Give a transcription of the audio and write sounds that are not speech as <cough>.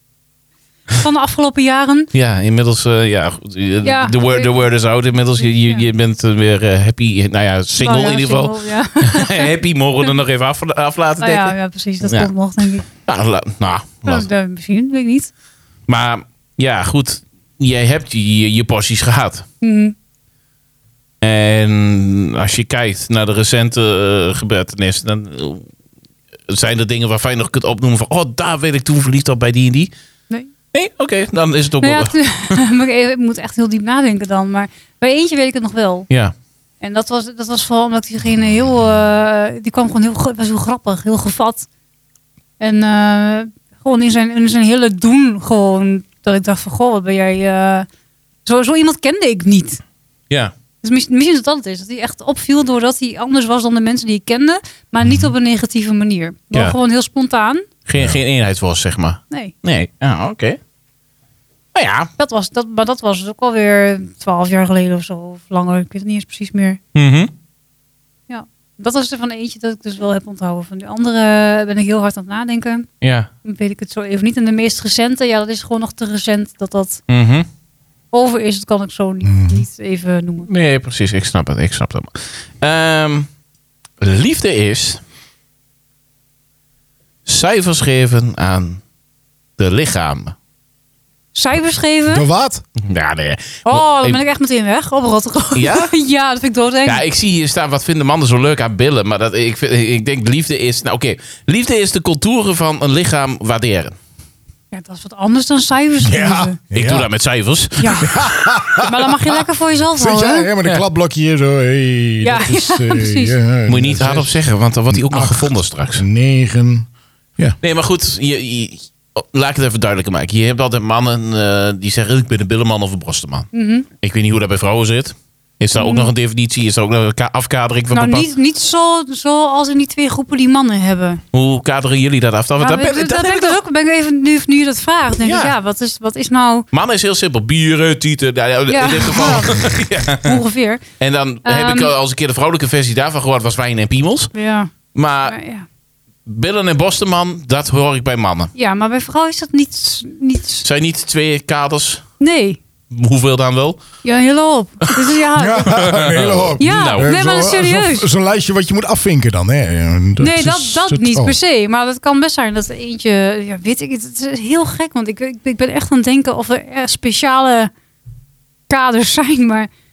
van de afgelopen jaren. Ja, inmiddels, eh, ja, goed, eh, Ja. de, word, de word is out. Inmiddels, je, je, je bent eh, weer eh, happy. Nou ja, single Nou ja, in ieder geval. single, ja. <laughs> happy, mogen we er nog even af, af laten Nou denken. ja, ja, precies. Dat Ja. komt nog, denk ik. <laughs> Nou, la- nou, Nou, laat- dat- misschien, weet ik niet. Maar ja, goed. Jij hebt je, je, je porties gehad. Mhm. En als je kijkt naar de recente eh, gebeurtenissen, dan eh, zijn er dingen waarvan je nog kunt opnoemen van, oh, daar werd ik toen verliefd op bij die en die. Nee. Nee, oké, dan is het ook Nou wel. ja, toen- <laughs> maar ik ik moet echt heel diep nadenken dan. Maar bij eentje weet ik het nog wel. Ja, En dat was, dat was vooral omdat diegene heel... eh, die kwam gewoon heel, ge- was heel grappig, heel gevat. En eh, gewoon in zijn, in zijn hele doen gewoon... Dat ik dacht van, goh, wat ben jij... eh, zo, zo iemand kende ik niet. ja, Dus mis- misschien is dat het is. Dat hij echt opviel doordat hij anders was dan de mensen die ik kende. Maar niet op een negatieve manier. Maar Hmm. Ja. gewoon heel spontaan. geen, geen eenheid was, zeg maar. Nee, Nee, ah, oké. Nou ja, dat was, dat, maar dat was ook alweer twaalf jaar geleden of zo. Of langer, ik weet het niet eens precies meer. mhm. Dat was er van eentje dat ik dus wel heb onthouden. Van de andere ben ik heel hard aan het nadenken. ja, Weet ik het zo even niet. En de meest recente, ja, dat is gewoon nog te recent dat dat mhm. over is. Dat kan ik zo Mm. niet, niet even noemen. Nee, precies. Ik snap het. Ik snap het. Ehm, liefde is cijfers geven aan de lichamen. Cijfers geven. Door wat? Ja, nee. Oh, dan Ik- ben ik echt meteen weg. Oprotten gewoon. Ja? <laughs> ja, dat vind ik doodeng. ja, ik zie hier staan, wat vinden mannen zo leuk aan billen? Maar dat, ik, vind, ik denk liefde is... Nou oké, liefde is de contouren van een lichaam waarderen. Ja, dat is wat anders dan cijfers geven. Ik doe dat met cijfers. Ja. maar dan mag je lekker voor jezelf Zit houden. jij? Oh, hè? Ja, maar de klapblokje hier zo. Hey, Ja, dat is, eh, ja, precies. ja, Moet je niet dat hardop is zeggen, want dan wordt hij ook nog Acht. gevonden straks. Negen. <laughs> Nee, maar goed, je, je- oh, laat ik het even duidelijker maken. Je hebt altijd mannen eh, die zeggen: ik ben een billenman of een borstenman. Mhm. Ik weet niet hoe dat bij vrouwen zit. Is daar ook nog een definitie? Is daar ook nog een ka- afkadering van Nou, bepaal- niet, niet zo, zo als in die twee groepen die mannen hebben. Hoe kaderen jullie dat af? Dan, want Ja, daar ben- dat daar ben heb ik ik dus ook. Ben ik even, nu, nu je dat vraagt, denk Ja. ik, ja, wat is, wat is nou nog- Mannen is heel simpel. Bieren, tieten, nou ja, Ja. in dit geval. <laughs> Ja. ongeveer? En dan heb ik Ehm. al eens een keer de vrouwelijke versie daarvan gehoord. was wijn en piemels. Ja. Maar Maar, ja. billen en borstenman, dat hoor ik bij mannen. ja, maar bij vrouwen is dat niet... niet Zijn niet twee kaders? nee. Hoeveel dan wel? Ja, heel op. <laughs> Dus ja, Ja, een hele hoop. ja Nou, nee, maar Zo- dat is serieus. zo- Zo'n lijstje wat je moet afvinken dan. Hè. Dat nee, is- dat, dat niet oh. per se. Maar dat kan best zijn dat er eentje... Ja, weet ik, het is heel gek. Want ik, ik, ik ben echt aan het denken of er eh, speciale kaders <laughs> zijn. Maar Ah.